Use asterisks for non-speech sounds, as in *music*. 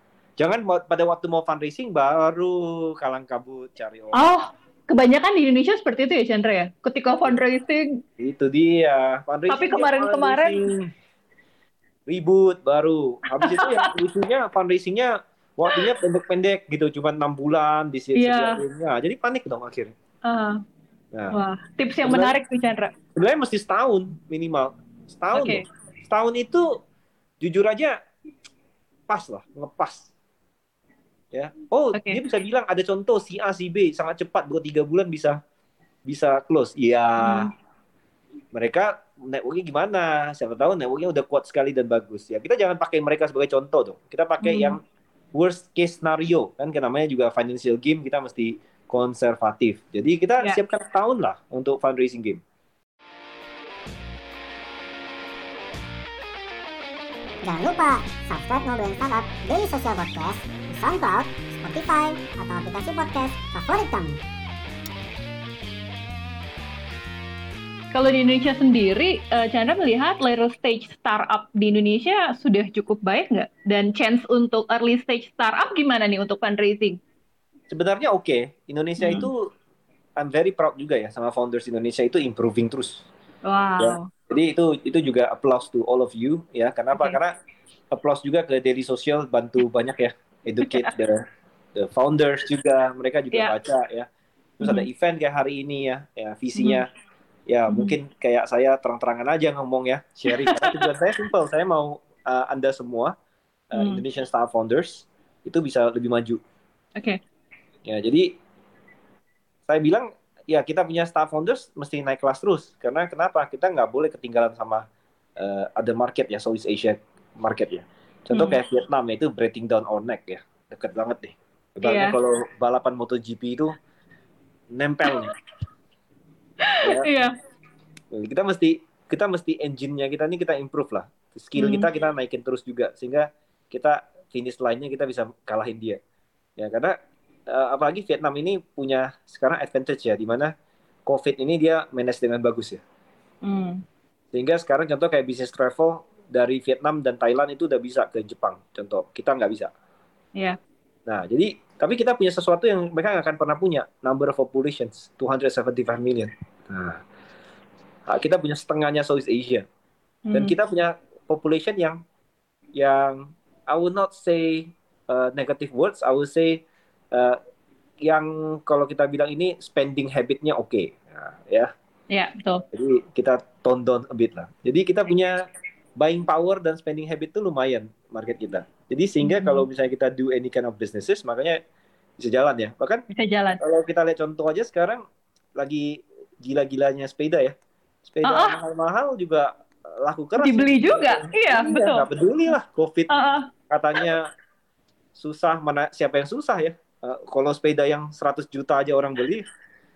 Jangan pada waktu mau fundraising baru kalang kabut cari orang. Oh, kebanyakan di Indonesia seperti itu ya Chandra ya. Ketika fundraising, Itu dia fundraising. Tapi kemarin-kemarin- ribut baru. Habis itu yang lucunya fundraisingnya waktunya pendek-pendek gitu, cuma enam bulan di Iya. Nah, jadi panik dong akhirnya. ah, Nah, wah, tips yang Sebenarnya- menarik nih Chandra. sebenarnya mesti setahun minimal. Setahun. Loh. Setahun itu jujur aja pas lah, ngepas. Ya. Oh, Oke. dia bisa bilang ada contoh si A si B sangat cepat dua tiga bulan bisa bisa close. Iya. Hmm. Mereka networknya gimana? Siapa tahu networknya udah kuat sekali dan bagus. Ya, kita jangan pakai mereka sebagai contoh dong. Kita pakai Hmm. yang worst case scenario kan kan namanya juga financial game kita mesti konservatif. Jadi kita Ya. siapkan tahun lah untuk fundraising game. Jangan lupa subscribe Ngobrolin Startup Daily Social Podcast SoundCloud, Spotify, atau aplikasi podcast favorit kamu. Kalau di Indonesia sendiri, eh, Chandra melihat later stage startup di Indonesia sudah cukup baik nggak? Dan chance untuk early stage startup gimana nih untuk fundraising? Sebenarnya oke. Indonesia Hmm. itu I'm very proud juga ya sama founders Indonesia itu improving terus. Wow. Ya. Jadi itu itu juga applause to all of you ya. Kenapa? Oke. Karena applause juga ke Daily Social bantu banyak ya educate the the founders juga mereka juga Ya. baca ya. Terus ada Mhm. event kayak hari ini ya, ya visinya ya Mhm. mungkin kayak saya terang-terangan aja ngomong ya sharing. *laughs* Karena tujuan saya simple, saya mau uh, anda semua uh, Hmm. Indonesian Startup Founders itu bisa lebih maju. Oke. Ya, jadi saya bilang ya kita punya staff founders mesti naik kelas terus karena kenapa kita nggak boleh ketinggalan sama uh, other market ya Southeast Asia market ya. Contoh Hmm. kayak Vietnam itu breathing down our neck ya, deket banget deh. Ibaratnya Iya. kalau balapan MotoGP itu nempel nih. Ya, Iya. kita mesti kita mesti engine-nya kita nih kita improve lah. Skill Hmm. kita kita naikin terus juga sehingga kita finish line-nya kita bisa kalahin dia. Ya karena eh, apalagi Vietnam ini punya sekarang advantage ya di mana COVID ini dia manage dengan bagus ya. Hmm. Sehingga sekarang contoh kayak bisnis travel dari Vietnam dan Thailand itu udah bisa ke Jepang. Contoh, kita nggak bisa. Iya. Nah, jadi tapi kita punya sesuatu yang mereka nggak akan pernah punya. Number of populations 275 million. Nah, ah, kita punya setengahnya Southeast Asia dan Hmm. kita punya population yang yang I would not say uh, negative words, I would say uh, yang kalau kita bilang ini spending habitnya oke, Nah, ya. Iya, betul. Jadi kita tone down a bit lah. Jadi kita punya buying power dan spending habit itu lumayan market kita. Jadi sehingga Mhm. kalau misalnya kita do any kind of businesses, makanya bisa jalan ya. Bahkan Bisa jalan. kalau kita lihat contoh aja sekarang lagi gila-gilanya sepeda ya. Sepeda Ah, ah. mahal-mahal juga laku keras. Dibeli juga. Iya, betul. Nggak peduli lah COVID Ah, ah. katanya susah mana siapa yang susah ya. Eh, kalau sepeda yang 100 juta aja orang beli,